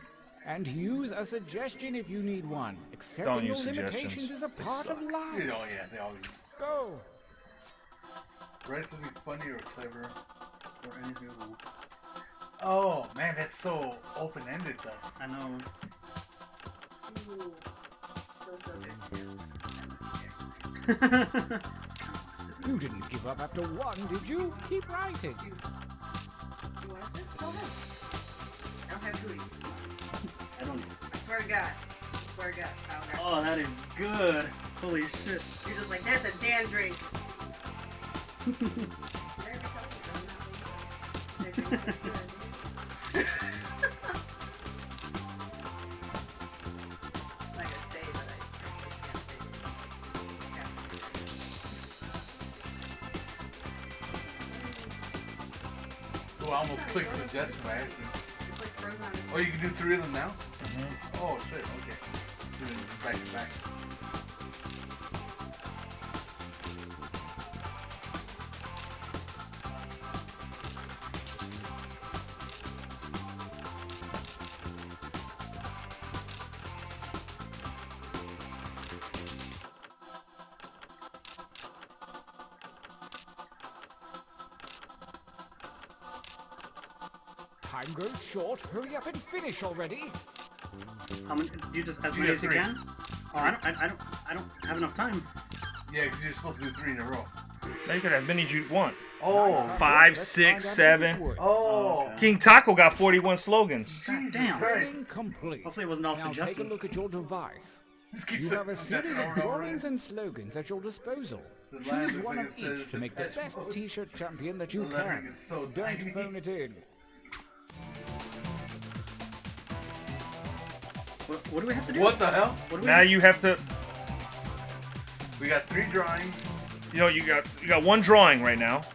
T-shirt. And use a suggestion if you need one. Accepting Don't use your limitations is a They part of suck. life. Oh yeah, they all Go. Write something funny or clever. Or anything you want. Oh man, that's so open-ended though. I know. Ooh. Feels so good. You didn't give up after one, did you? Keep writing. You want to sit? Go ahead. I don't have cooties. I don't. I swear to God. I swear to God. I Oh, that is good. Holy shit. You're just like, that's a Dan drink. I'm not gonna say, but I just can't say it. Yeah. Oh, I almost clicked suggest by accident. It's like frozen on his Oh, you can do three of them now? Oh shit, okay. Back back. Time goes short. Hurry up and finish already. How many? You just as You many as you three. can. Oh, I don't. I, I don't. I don't have enough time. Yeah, because you're supposed to do three in a row. Now you could have as many as you want. Oh, Five, Let's six, find out if seven. it works. oh, okay. King Taco got 41 slogans. Jesus damn. Christ. Complete. Hopefully it wasn't all now take a look at your device. You have a series of drawings and slogans at your disposal. Choose one of each to make the best t-shirt champion that you can. so Don't tiny. phone it in. What, what do we have to do? What the hell? What do we Now you have to, We got three drawings. you know, you got you got one drawing right now.